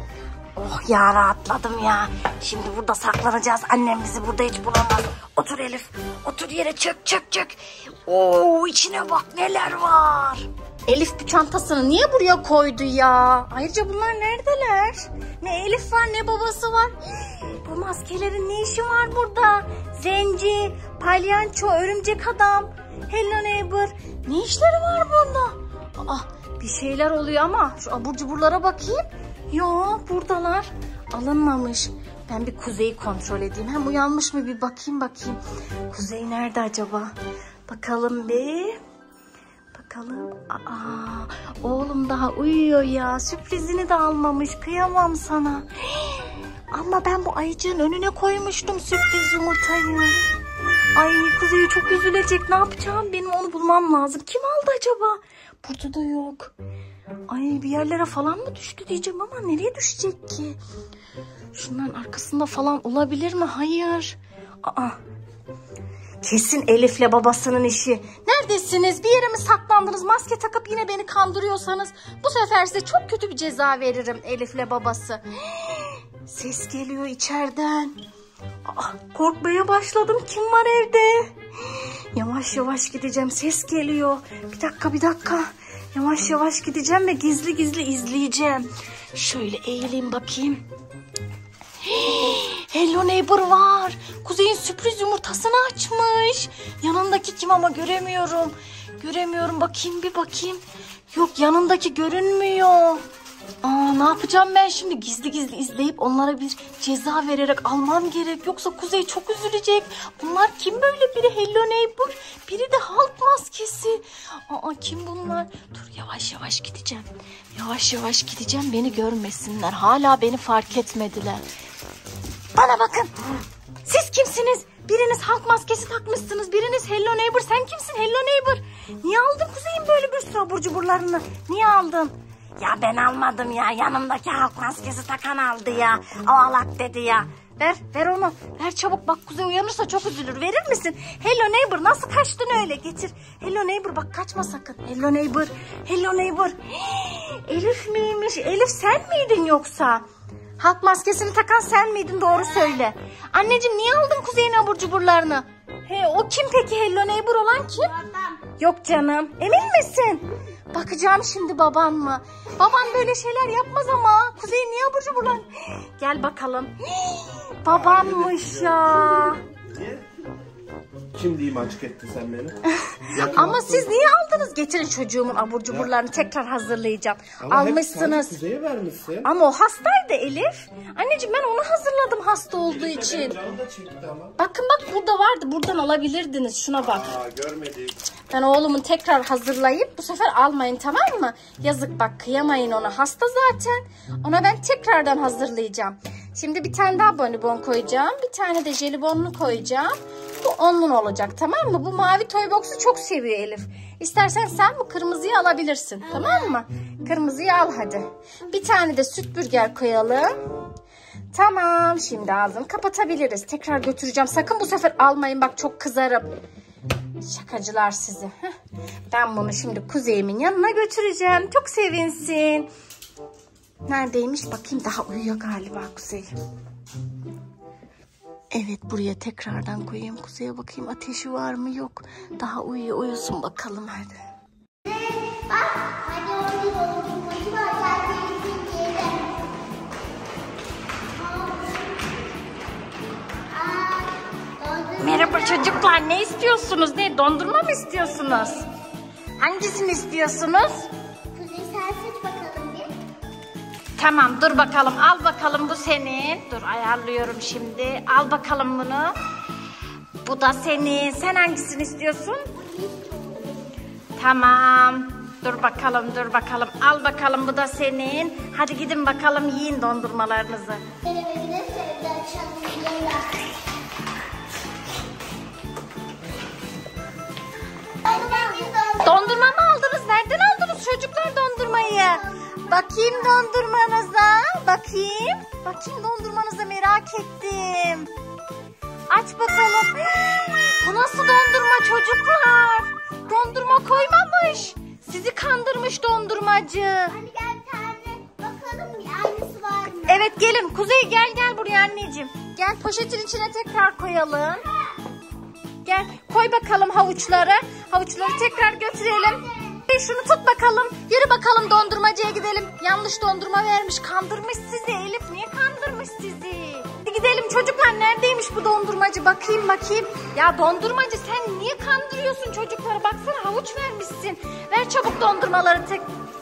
Oh ya rahatladım ya. Şimdi burada saklanacağız. Annem bizi burada hiç bulamaz. Otur Elif. Otur yere çök çök çök. Oo içine bak neler var. Elif bu çantasını niye buraya koydu ya? Ayrıca bunlar neredeler? Ne Elif var ne babası var. Bu maskelerin ne işi var burada? Zenci, palyanço, örümcek adam, hello neighbor. Ne işleri var burada? Aa, bir şeyler oluyor ama şu abur cuburlara bakayım. Yo buradalar. Alınmamış. Ben bir Kuzey'i kontrol edeyim. Hem uyanmış mı bir bakayım bakayım. Kuzey nerede acaba? Bakalım bir. Bakalım. Aa, oğlum daha uyuyor ya. Sürprizini de almamış. Kıyamam sana. Ama ben bu ayıcığın önüne koymuştum sürpriz yumurtayı. Ay Kuzey çok üzülecek. Ne yapacağım? Benim onu bulmam lazım. Kim aldı acaba? Burada da yok. Ay bir yerlere falan mı düştü diyeceğim ama nereye düşecek ki? Şunların arkasında falan olabilir mi? Hayır. Aa. Kesin Elif'le babasının işi. Neredesiniz? Bir yere mi saklandınız? Maske takıp yine beni kandırıyorsanız bu sefer size çok kötü bir ceza veririm Elif'le babası. Ses geliyor içeriden. Aa, korkmaya başladım. Kim var evde? Yavaş yavaş gideceğim. Ses geliyor. Bir dakika bir dakika. Yavaş yavaş gideceğim ve gizli gizli izleyeceğim. Şöyle eğileyim bakayım. Hello Neighbor var. Kuzey'in sürpriz yumurtasını açmış. Yanındaki kim ama göremiyorum. Göremiyorum bakayım bir bakayım. Yok yanındaki görünmüyor. Aa, ne yapacağım ben şimdi gizli gizli izleyip onlara bir ceza vererek almam gerek. Yoksa Kuzey çok üzülecek. Bunlar kim böyle biri Hello Neighbor biri de Hulk maskesi. Aa, kim bunlar? Dur yavaş yavaş gideceğim. Yavaş yavaş gideceğim beni görmesinler. Hala beni fark etmediler. Bana bakın. Siz kimsiniz? Biriniz halk maskesi takmışsınız. Biriniz Hello Neighbor. Sen kimsin Hello Neighbor? Niye aldın Kuzey'in böyle bir sürü abur cuburlarını? Niye aldın? Ya ben almadım ya. Yanımdaki halk maskesi takan aldı ya. O alak dedi ya. Ver, ver onu. Ver çabuk. Bak Kuzey uyanırsa çok üzülür. Verir misin? Hello Neighbor nasıl kaçtın öyle? Getir. Hello Neighbor bak kaçma sakın. Hello Neighbor. Hello Neighbor. Elif miymiş? Elif sen miydin yoksa? Halk maskesini takan sen miydin doğru söyle. Anneciğim niye aldın Kuzey'in abur cuburlarını? He, o kim peki Hello Neighbor olan kim? Babam. Yok canım. Emin misin? Bakacağım şimdi baban mı? Baban böyle şeyler yapmaz ama. Kuzey niye abur cuburlar? Gel bakalım. Babanmış ya. Kim diyeyim açık etti sen beni? Yakın Ama siz niye aldınız? Getirin çocuğumun abur cuburlarını tekrar hazırlayacağım. Ama hep sen Almışsınız. Kuzey'e vermişsin. Ama o hastaydı Elif. Anneciğim ben onu hazırladım hasta olduğu için. benim canım da çekti ama. Bakın bak burada vardı. Buradan alabilirdiniz. Şuna bak. Aa görmedik. Ben oğlumun tekrar hazırlayıp bu sefer almayın tamam mı? Yazık bak kıyamayın ona. Hasta zaten. Ona ben tekrardan hazırlayacağım. Şimdi bir tane daha bonibon koyacağım. Bir tane de jelibonlu koyacağım. Bu onun olacak tamam mı? Bu mavi toy box'u çok seviyor Elif. İstersen sen bu kırmızıyı alabilirsin tamam mı? Kırmızıyı al hadi. Bir tane de süt burger koyalım. Tamam şimdi aldım. Kapatabiliriz. Tekrar götüreceğim. Sakın bu sefer almayın bak çok kızarım. Şakacılar sizi. Ben bunu şimdi kuzeyimin yanına götüreceğim. Çok sevinsin. Neredeymiş? Bakayım daha uyuyor galiba kuzey. Evet buraya tekrardan koyayım. Kuzeye bakayım ateşi var mı yok. Daha uyuyor uyusun bakalım hadi. Bak hadi. Merhaba çocuklar ne istiyorsunuz? Ne dondurma mı istiyorsunuz? Hangisini istiyorsunuz? Tamam dur bakalım al bakalım bu senin. Dur ayarlıyorum şimdi. Al bakalım bunu. Bu da senin. Sen hangisini istiyorsun? Tamam. Dur bakalım dur bakalım. Al bakalım bu da senin. Hadi gidin bakalım yiyin dondurmalarınızı. Benim Dondurma mı aldınız? Nereden aldınız çocuklar dondurmayı? Bakayım dondurmanıza. Bakayım. Bakayım dondurmanıza merak ettim. Aç bakalım. Bu nasıl dondurma çocuklar? Dondurma koymamış. Sizi kandırmış dondurmacı. Hadi gel bir tane bakalım bir aynısı var mı? Evet gelin. Kuzey gel gel buraya anneciğim. Gel poşetin içine tekrar koyalım. Gel koy bakalım havuçları. Havuçları tekrar götürelim. E, şunu tut bakalım. Yürü bakalım dondurmacıya gidelim. Yanlış dondurma vermiş. Kandırmış sizi Elif. Niye kandırmış sizi? Hadi gidelim çocuklar. Neredeymiş bu dondurmacı? Bakayım bakayım. Ya dondurmacı sen niye kandırıyorsun çocukları? Baksana havuç vermişsin. Ver çabuk dondurmaları tek.